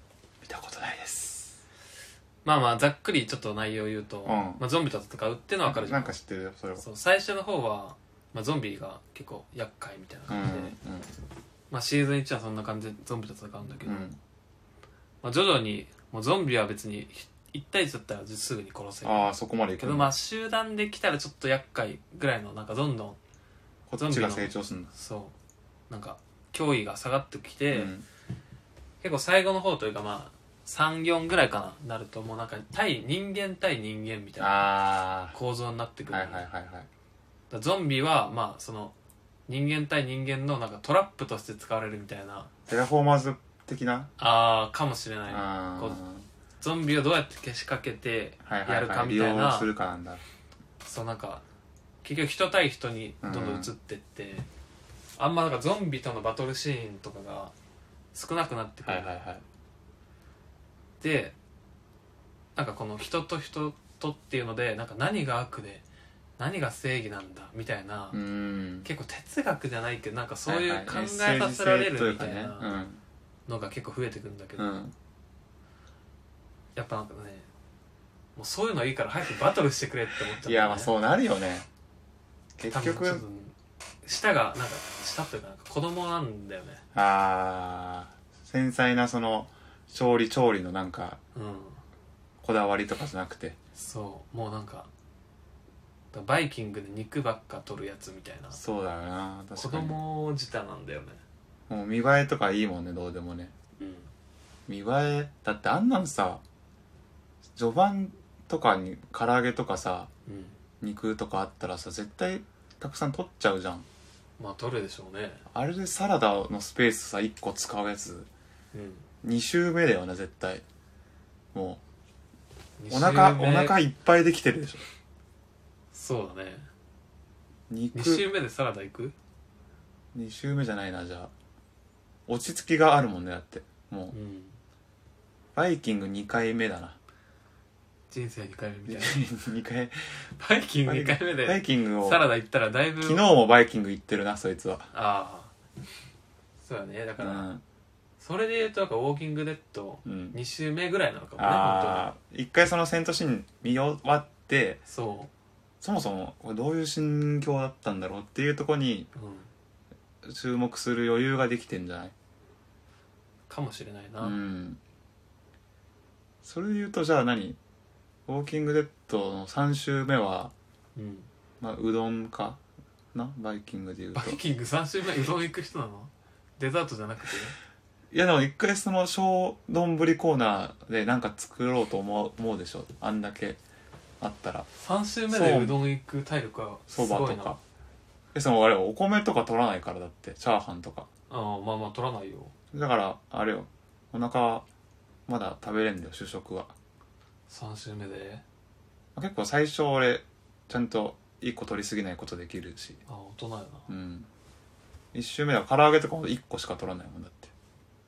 見たことないですまあまあざっくりちょっと内容を言うと、んまあ、ゾンビと戦うってのは分かるじゃなんんか知ってるよそれはそう最初の方は、まあ、ゾンビが結構厄介みたいなうん感じで、まあ、シーズン1はそんな感じでゾンビと戦うんだけうど、んうんまあ、徐々にもうゾンビは別に1対1だったらすぐに殺せるああそこまでいけくど、まあ、集団で来たらちょっと厄介ぐらいのなんかどんどんこっちが成長するんだそうなんか脅威が下がってきて、うん結構最後の方というかまあ34ぐらいかななるともうなんか対人間対人間みたいなあ構造になってくある、はいはいはいはいだからゾンビはまあその人間対人間のなんかトラップとして使われるみたいなテラフォーマーズ的なあーかもしれないあこうーゾンビをどうやってけしかけてはいはいやるかはいみ利たいな、用するかなんだそうなんか結局人対人にどんどん移ってって、あんまなんかゾンビとのバトルシーンとかが少なくなってくる、はいはいでなんかこの人と人とっていうのでなんか何が悪で何が正義なんだみたいな、うん結構哲学じゃないけどなんかそういうはは考えさせられメッセージ性といるうみかたいねなのが結構増えてくるんだけうど、んうんやっぱなんかねもうそういうのいいから早くバトルしてくれって思っちゃった、いやまあそうなるよね多分結局ちょっと舌がなんか舌というかなんか子供なんだよねああ繊細なその調理調理のなんかうんこだわりとかじゃなくてそうもうなんかだバイキングで肉ばっか取るやつみたいなそうだよな子確かに供舌なんだよねもう見栄えとかいいもんねどうでもねうん見栄えだってあんなんさ序盤とかに唐揚げとかさうん肉とかあったらさ絶対たくさん取っちゃうじゃんまあ取るでしょうねあれでサラダのスペースさ1個使うやつうん2周目だよね絶対もうお二腹周お目腹いっぱいできてるでしょそうだね肉2週目でサラダ行く2周目じゃないなじゃあ落ち着きがあるもんねだってもううんバイキング2回目だな人生2回目みたいな 2回バイキング2回目バイでキングをサ昨ラダ行ったらだいぶ日もバイキング行ってるなそいつはああそうだねだうから、ん、それで言うとなんかウォーキングデッドうん、 2週目ぐらいなのかもね本ああ一回その戦闘シーン見終わって当にそそもそもこれどういう心境だったんだろうっていうとこにう、うん、注目する余裕ができてんじゃないかもしれないな、うんそれで言うとじゃあ何「ウォーキングデッド」の3周目は、うんまあ、うどんかなバイキングで言うとバイキング3週目うどん行く人なのデザートじゃなくていやでも一回その小丼コーナーでなんか作ろうと思う思うでしょあんだけあったら3週目でうどん行く体力はすそばごといなかあえそのあれお米とか取らないからだってチャーハンとかあまあまあ取らないよだからあれよお腹はまだ食べれんだよ主食は3週目で結構最初俺ちゃんと一個取りすぎないことできるしああ大人やなうん一周目は唐揚げとかも一個しか取らないもんだって